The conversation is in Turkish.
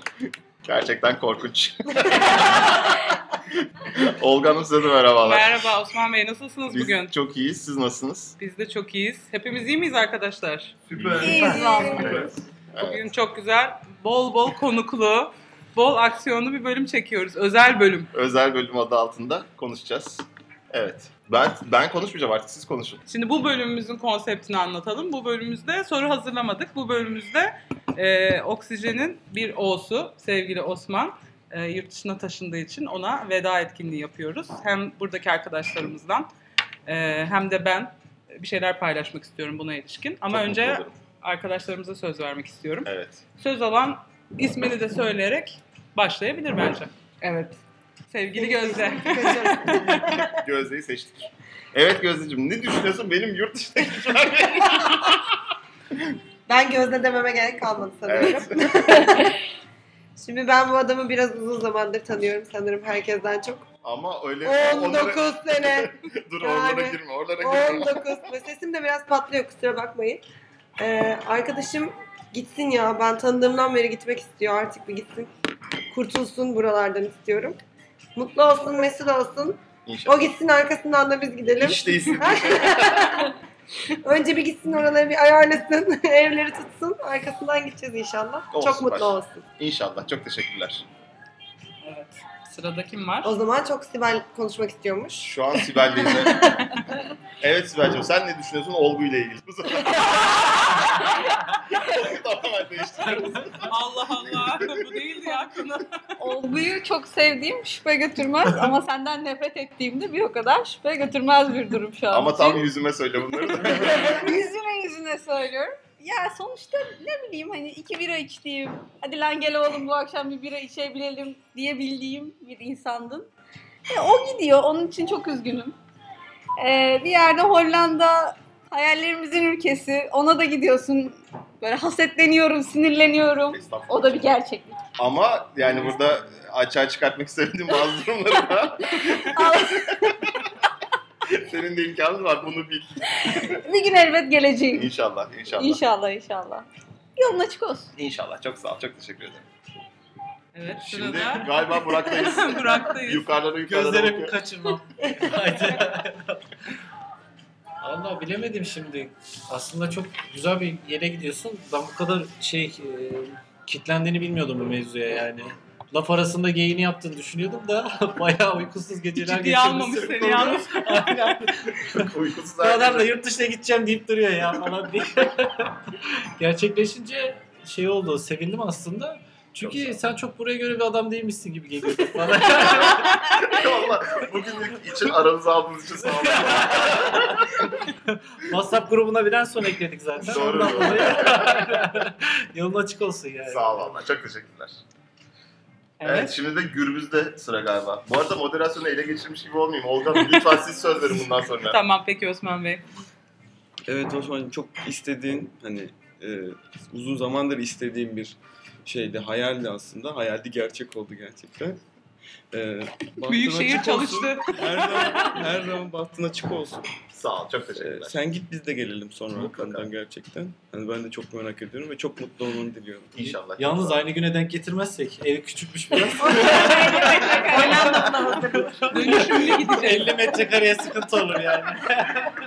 Gerçekten korkunç. Olga Hanım size de merhabalar. Merhaba Osman Bey nasılsınız Biz bugün? çok iyiyiz, siz nasılsınız? Biz de çok iyiyiz. Hepimiz iyi miyiz arkadaşlar? Süper. İyiyiz vallahi. Süper. Evet. Bugün çok güzel, bol bol konuklu, bol aksiyonlu bir bölüm çekiyoruz. Özel bölüm. Özel bölüm adı altında konuşacağız. Evet. Ben ben konuşmayacağım artık siz konuşun. Şimdi bu bölümümüzün konseptini anlatalım. Bu bölümümüzde soru hazırlamadık. Bu bölümümüzde e, Oksijen'in bir O'su sevgili Osman e, yurt dışına taşındığı için ona veda etkinliği yapıyoruz. Hem buradaki arkadaşlarımızdan e, hem de ben bir şeyler paylaşmak istiyorum buna ilişkin. Ama Çok mutlu önce olurum. arkadaşlarımıza söz vermek istiyorum. Evet. söz alan ismini de söyleyerek başlayabilir bence. Evet. Sevgili Gözde. Gözde'yi seçtik. Evet Gözdeciğim ne düşünüyorsun benim yurt dışındaki Ben gözle dememe gerek kalmadı sanırım. Evet. Şimdi ben bu adamı biraz uzun zamandır tanıyorum sanırım herkesten çok. Ama öyle 19 sene. Dur oralara Yani girme, oralara girme. 19. Ve Sesim de biraz patlıyor kusura bakmayın. Ee, arkadaşım gitsin ya ben tanıdığımdan beri gitmek istiyor artık bir gitsin. Kurtulsun buralardan istiyorum. Mutlu olsun, mesut olsun. İnşallah. O gitsin arkasından da biz gidelim. Hiç değilsin. Önce bir gitsin oraları bir ayarlasın, evleri tutsun. Arkasından gideceğiz inşallah. Olsun, çok mutlu baş- olsun. İnşallah. Çok teşekkürler. Evet. Sırada kim var? O zaman çok Sibel konuşmak istiyormuş. Şu an Sibel'deyiz. evet Sibel'cim sen ne düşünüyorsun Olgu ile ilgili? Bu sefer. Olgu tamamen değiştirdim. Allah Allah. Bu değildi ya aklımda. Olguyu çok sevdiğim şüphe götürmez ama senden nefret ettiğim de bir o kadar şüphe götürmez bir durum şu an. Ama için. tam yüzüme söyle bunları da. yüzüne yüzüne söylüyorum. Ya sonuçta ne bileyim hani iki bira içtiğim, hadi lan gel oğlum bu akşam bir bira içebilelim diyebildiğim bir insandın. E, o gidiyor, onun için çok üzgünüm. E, bir yerde Hollanda hayallerimizin ülkesi, ona da gidiyorsun. Böyle hasetleniyorum, sinirleniyorum. Estağfurullah. O da bir gerçeklik. Ama yani burada açığa çıkartmak istediğim bazı durumları da senin de imkanın var bunu bil. bir gün elbet geleceğim. İnşallah, inşallah. İnşallah inşallah. Yolun açık olsun. İnşallah. Çok sağ ol. Çok teşekkür ederim. Evet Şimdi sırada. galiba Burak'tayız. Burak'tayız. yukarılara yukarılara Gözlerimi bakıyor. kaçırmam. Allah bilemedim şimdi. Aslında çok güzel bir yere gidiyorsun. Ben bu kadar şey e, kitlendiğini bilmiyordum bu mevzuya yani. Laf arasında geyini yaptığını düşünüyordum da bayağı uykusuz geceler Ciddiye almamış geçirmişsin. seni yalnız. Aynen. Uykusuz Bu adam da arkadaşlar. yurt dışına gideceğim deyip duruyor ya falan diye. Gerçekleşince şey oldu, sevindim aslında. Çünkü Çok sen çok buraya göre bir adam değilmişsin gibi geliyordu bana. Vallahi bugünlük için aranızı aldığınız için sağ olun. WhatsApp grubuna birer son ekledik zaten. Doğru, Ondan doğru. dolayı Yolun açık olsun yani. Sağ ol valla. Çok teşekkürler. Evet. Evet. şimdi de gürbüzde sıra galiba. Bu arada moderasyonu ele geçirmiş gibi olmayayım. Olga lütfen siz söz verin bundan sonra. Tamam peki Osman Bey. Evet Osman'cığım çok istediğin hani e, uzun zamandır istediğim bir şeydi. Hayaldi aslında. Hayaldi gerçek oldu gerçekten. E, bahtın Büyükşehir açık olsun. çalıştı. Her zaman, her zaman bahtın açık olsun. Sağ ol. Çok E, teşekkürler. sen git biz de gelelim sonra Mutlaka. arkandan gerçekten. Hani ben de çok merak ediyorum ve çok mutlu olmanı diliyorum. İnşallah. Yalnız aynı güne denk getirmezsek evi küçükmüş biraz. Hollanda'da hazırlık. Dönüşümlü gidecek. 50 metrekareye sıkıntı olur yani.